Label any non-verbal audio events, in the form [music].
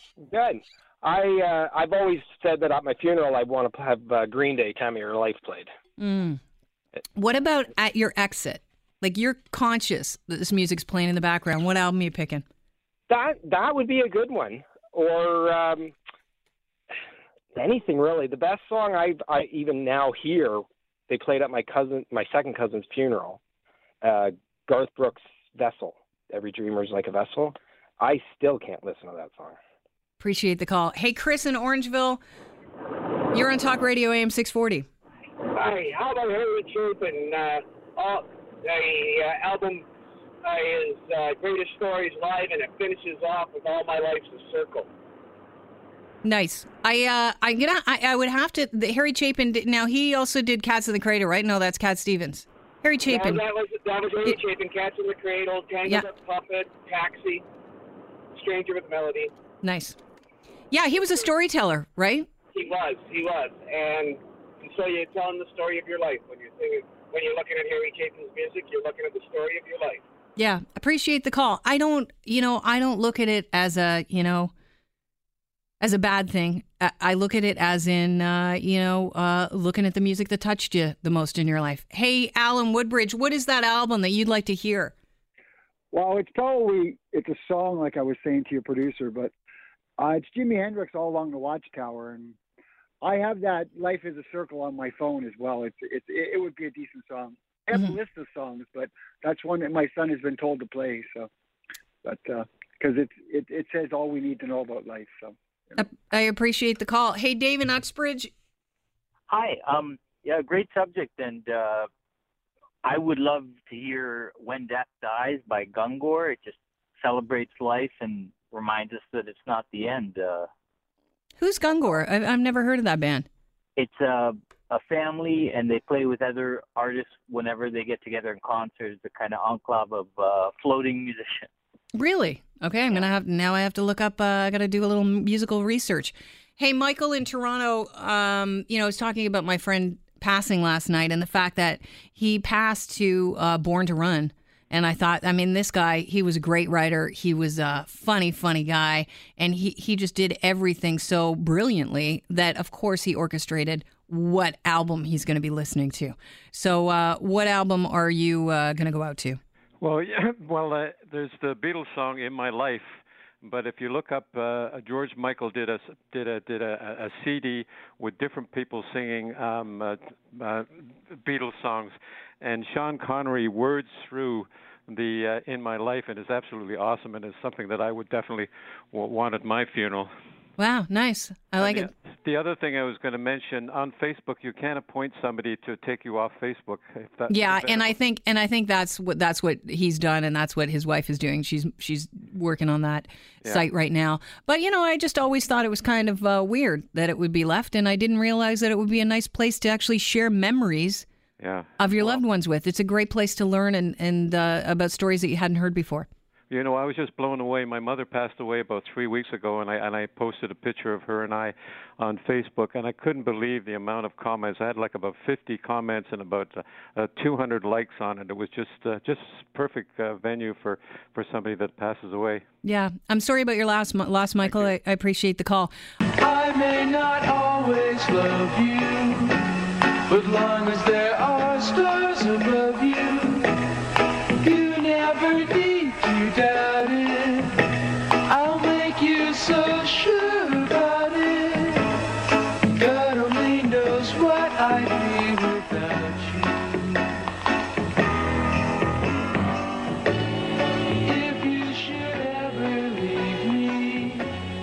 Good. I uh, I've always said that at my funeral I want to have uh, Green Day "Time of Your Life" played. Mm. What about at your exit? Like you're conscious that this music's playing in the background. What album are you picking? That that would be a good one, or um, anything really. The best song I I even now hear they played at my cousin my second cousin's funeral. Uh, Garth Brooks' "Vessel." Every dreamer's like a vessel. I still can't listen to that song. Appreciate the call. Hey, Chris in Orangeville, you're on Talk Radio AM 640. Hi, how about Harry Troop and uh, all, The uh, album uh, is uh, Greatest Stories Live, and it finishes off with All My Life's a Circle. Nice. I uh, I gonna I, I would have to. The, Harry Chapin. Did, now he also did Cats in the Cradle, right? No, that's Cat Stevens. Harry Chapin. No, that was that was Harry It- Chapin. Cats in the Cradle, Tangled Yeah. Up Puppet, Taxi, Stranger with Melody. Nice. Yeah, he was a storyteller, right? He was, he was, and, and so you're telling the story of your life when you're singing. When you're looking at Harry Chapin's music, you're looking at the story of your life. Yeah, appreciate the call. I don't, you know, I don't look at it as a, you know, as a bad thing. I, look at it as in, uh, you know, uh, looking at the music that touched you the most in your life. Hey, Alan Woodbridge, what is that album that you'd like to hear? Well, it's probably it's a song like I was saying to your producer, but uh, it's Jimi Hendrix all along the Watchtower, and I have that "Life Is a Circle" on my phone as well. It's it's it, it would be a decent song. I have Mhm. a list of songs, but that's one that my son has been told to play. So, but because it's it it says all we need to know about life. So. I, I appreciate the call. Hey, Dave in Uxbridge, Hi. Um. Yeah. Great subject, and uh, I would love to hear "When Death Dies" by Gungor. It just celebrates life and reminds us that it's not the end. Uh, who's Gungor? I, I've never heard of that band. it's a a family, and they play with other artists whenever they get together in concerts. The kind of enclave of uh, floating musicians. Really? Okay, I'm gonna have now. I have to look up. Uh, I got to do a little musical research. Hey, Michael in Toronto. Um, you know, I was talking about my friend passing last night and the fact that he passed to uh, Born to Run. And I thought, I mean, this guy, he was a great writer. He was a funny, funny guy. And he, he just did everything so brilliantly that, of course, he orchestrated what album he's going to be listening to. So, uh, what album are you uh, going to go out to? Well, yeah, [laughs] well, uh, there's the Beatles song "In My Life," but if you look up, uh, George Michael did a did a did a, a CD with different people singing um, uh, uh, Beatles songs, and Sean Connery words through the uh, "In My Life," and it's absolutely awesome, and it's something that I would definitely want at my funeral. Wow, nice. I like the, it. The other thing I was going to mention on Facebook, you can't appoint somebody to take you off Facebook. If that, Yeah, and I think and I think that's what that's what he's done, and that's what his wife is doing. She's she's working on that Yeah. site right now. But you know, I just always thought it was kind of uh, weird that it would be left, and I didn't realize that it would be a nice place to actually share memories yeah. of your loved ones with. It's a great place to learn and and uh, about stories that you hadn't heard before. You know, I was just blown away. My mother passed away about three weeks ago, and I and I posted a picture of her and I on Facebook, and I couldn't believe the amount of comments. I had like about 50 comments and about uh, uh, 200 likes on it. It was just uh, just perfect uh, venue for for somebody that passes away. Yeah, I'm sorry about your loss, Mi- loss, Michael. I, I appreciate the call. I may not always love you, but long as there are stars above you, you